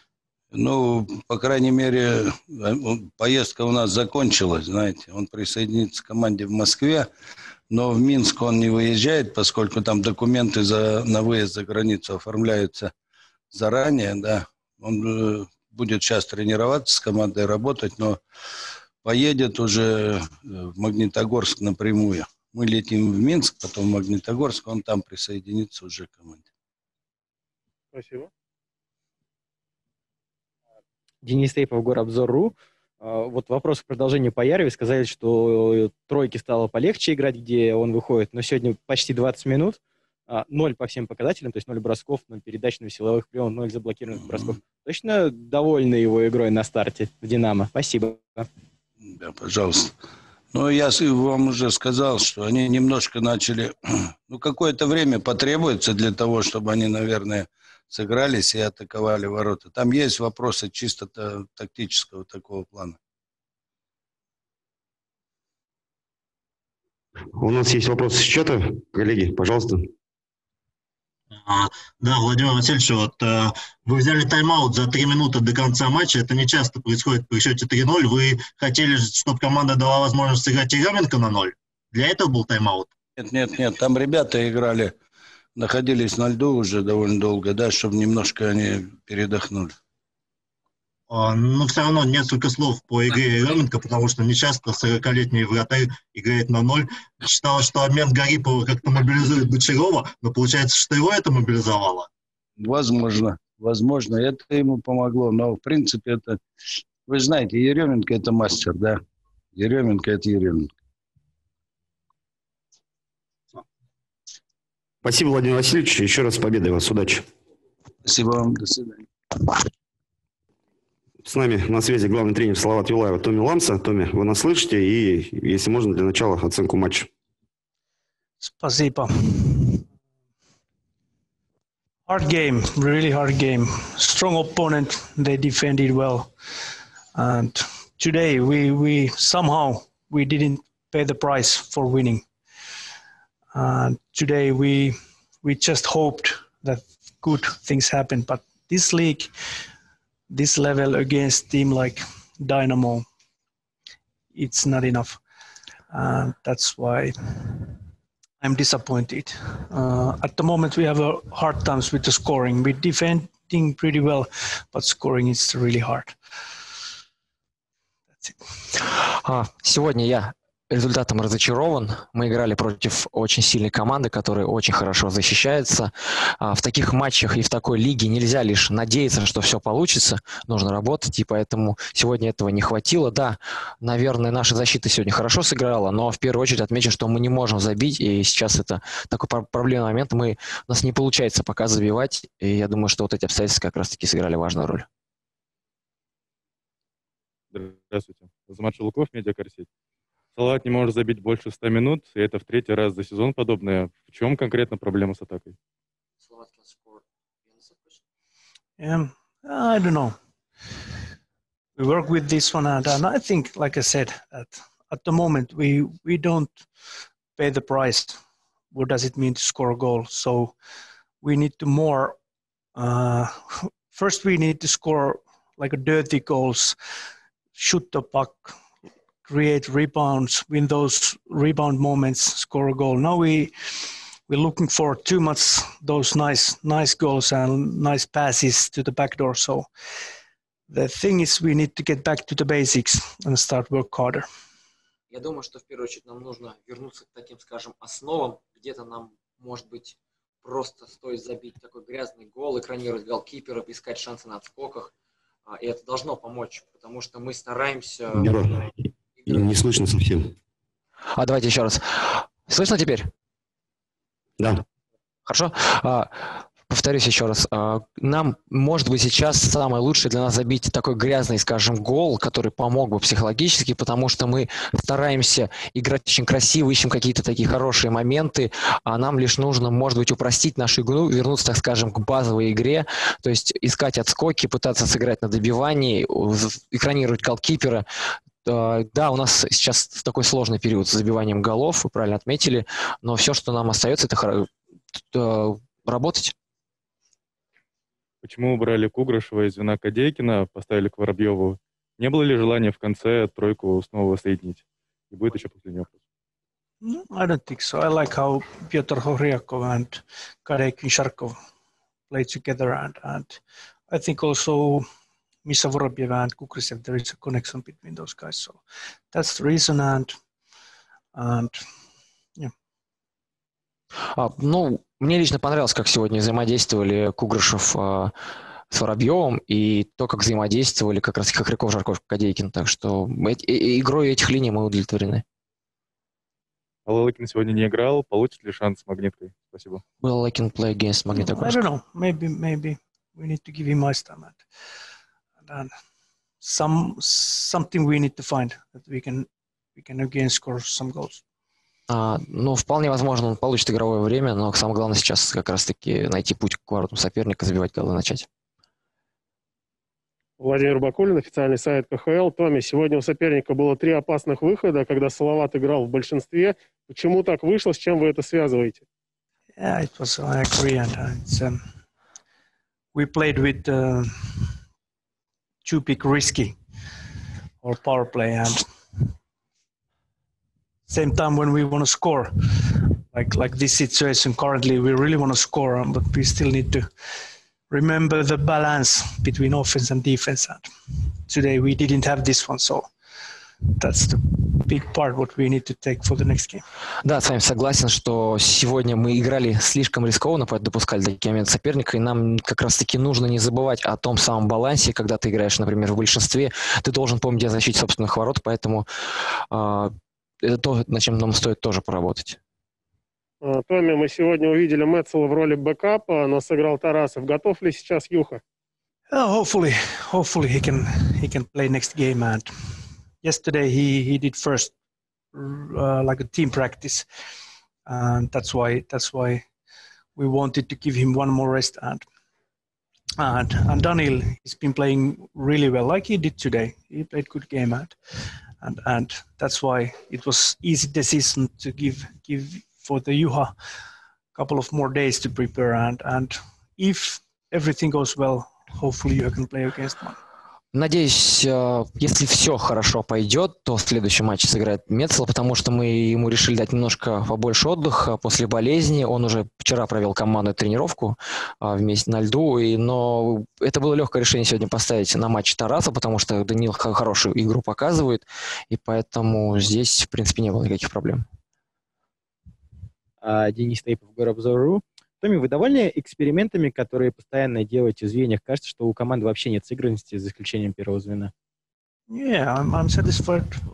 Ну, по крайней мере, э, поездка у нас закончилась, знаете. Он присоединится к команде в Москве но в Минск он не выезжает, поскольку там документы за, на выезд за границу оформляются заранее, да. Он э, будет сейчас тренироваться с командой, работать, но поедет уже э, в Магнитогорск напрямую. Мы летим в Минск, потом в Магнитогорск, он там присоединится уже к команде. Спасибо. Денис Тейпов, Горобзор.ру. А, вот вопрос в продолжении по Ярове. Сказали, что тройке стало полегче играть, где он выходит, но сегодня почти 20 минут, а, ноль по всем показателям, то есть ноль бросков, ноль передач, ноль силовых приемов, ноль заблокированных бросков. Точно довольны его игрой на старте в «Динамо»? Спасибо. Да, пожалуйста. Ну, я вам уже сказал, что они немножко начали... Ну, какое-то время потребуется для того, чтобы они, наверное, сыгрались и атаковали ворота. Там есть вопросы чисто тактического такого плана. У нас есть вопросы с чата. Коллеги, пожалуйста. А, да, Владимир Васильевич, вот э, вы взяли тайм-аут за три минуты до конца матча. Это не часто происходит при счете 3-0. Вы хотели, чтобы команда дала возможность сыграть Еременко на ноль? Для этого был тайм-аут? Нет, нет, нет. Там ребята играли находились на льду уже довольно долго, да, чтобы немножко они передохнули. А, но все равно несколько слов по игре Еременко, потому что нечасто 40-летний вратарь играет на ноль. Считалось, что обмен Гарипова как-то мобилизует Бочарова, но получается, что его это мобилизовало. Возможно, возможно, это ему помогло, но в принципе это, вы знаете, Еременко это мастер, да, Еременко это Еременко. Спасибо, Владимир Васильевич. Еще раз с победой вас. Удачи. Спасибо вам. До свидания. С нами на связи главный тренер Салават Юлаева Томи Ламса. Томи, вы нас слышите? И, если можно, для начала оценку матча. Спасибо. Hard game, really hard game. Strong opponent, they defended well. And today we, we somehow we didn't pay the price for winning. Uh, today we we just hoped that good things happen, but this league, this level against team like Dynamo, it's not enough. Uh, that's why I'm disappointed. Uh, at the moment, we have a hard times with the scoring. We're defending pretty well, but scoring is really hard. That's it. Uh, сегодня я результатом разочарован. Мы играли против очень сильной команды, которая очень хорошо защищается. А, в таких матчах и в такой лиге нельзя лишь надеяться, что все получится. Нужно работать, и поэтому сегодня этого не хватило. Да, наверное, наша защита сегодня хорошо сыграла, но в первую очередь отмечу, что мы не можем забить, и сейчас это такой проблемный момент. Мы, у нас не получается пока забивать, и я думаю, что вот эти обстоятельства как раз-таки сыграли важную роль. Здравствуйте. Замач Луков, медиакарсеть. Салат не может забить больше 100 минут, и это в третий раз за сезон подобное. В чем конкретно проблема с атакой? Um, I don't know. We work with this one, and, and I think, like I said, that at the moment we we don't pay the price. What does it mean to score a goal? So we need to more. Uh, first, we need to score like a dirty goals, shoot the puck, create rebounds, win those rebound moments, score a goal. Now we we're looking for too much those nice nice goals and nice passes to the back door. So the thing is we need to get back to the basics and start work harder. Я думаю, что в первую очередь нам нужно вернуться к таким, скажем, основам. Где-то нам, может быть, просто стоит забить такой грязный гол, экранировать голкиперов, искать шансы на отскоках. И это должно помочь, потому что мы стараемся... Герой. Не слышно совсем. А давайте еще раз. Слышно теперь? Да. Хорошо. А, повторюсь еще раз. А, нам, может быть, сейчас самое лучшее для нас забить такой грязный, скажем, гол, который помог бы психологически, потому что мы стараемся играть очень красиво, ищем какие-то такие хорошие моменты, а нам лишь нужно, может быть, упростить нашу игру, вернуться, так скажем, к базовой игре, то есть искать отскоки, пытаться сыграть на добивании, экранировать голкипера, да, у нас сейчас такой сложный период с забиванием голов, вы правильно отметили, но все, что нам остается, это э, работать. Почему убрали Кугрышева из звена Кадейкина, поставили к Воробьеву? Не было ли желания в конце тройку снова соединить? И будет еще последний вопрос. No, I don't think so. I like how Piotr Horiakov and Kadek Sharkov play together, and, and I think also Misha Vorobiev and Kukrisev, there is a connection between those guys. So that's the reason. And, and yeah. А, ну, мне лично понравилось, как сегодня взаимодействовали Кугрышев а, с Воробьевым и то, как взаимодействовали как раз Хохряков, Жарков, Кадейкин. Так что эти, игрой этих линий мы удовлетворены. Лалыкин сегодня не играл. Получит ли шанс с Магниткой? Спасибо. Will Лалыкин play against Magnetic? I don't know. Maybe, maybe we need to give him ice time. and some something we need to find that we can we can again score some goals. А, ну, вполне возможно, он получит игровое время, но самое главное сейчас как раз-таки найти путь к воротам соперника, забивать голы начать. Владимир Бакулин, официальный сайт КХЛ. Томми, сегодня у соперника было три опасных выхода, когда Салават играл в большинстве. Почему так вышло? С чем вы это связываете? Yeah, it was, I agree. And it's, um, we played with uh, too big risky or power play. And same time when we want to score like like this situation currently we really want to score um, but we still need to remember the balance between offense and defense. And today we didn't have this one so that's the big part what we need to take for the next game. Да, с вами согласен, что сегодня мы играли слишком рискованно, поэтому допускали такие моменты соперника, и нам как раз-таки нужно не забывать о том самом балансе, когда ты играешь, например, в большинстве, ты должен помнить о защите собственных ворот, поэтому э, это то, над чем нам стоит тоже поработать. А, Томми, мы сегодня увидели Мэтцела в роли бэкапа, но сыграл Тарасов. Готов ли сейчас Юха? Uh, hopefully, hopefully he can he can play next game and yesterday he he did first uh, like a team practice, and that's why that's why we wanted to give him one more rest and. And, and Daniel he's been playing really well, like he did today. He played good game, and and and that's why it was easy decision to give give for the Juha a couple of more days to prepare. And and if everything goes well, hopefully you can play against one. Надеюсь, э, если все хорошо пойдет, то следующий матч сыграет Мецел, потому что мы ему решили дать немножко побольше отдыха после болезни. Он уже вчера провел командную тренировку а, вместе на льду, и, но это было легкое решение сегодня поставить на матч Тараса, потому что Данил хорошую игру показывает, и поэтому здесь, в принципе, не было никаких проблем. А, Денис Тейпов, Горобзору. Томми, вы довольны экспериментами, которые постоянно делаете в звеньях? Кажется, что у команды вообще нет сыгранности, за исключением первого звена. Yeah, I'm, I'm satisfied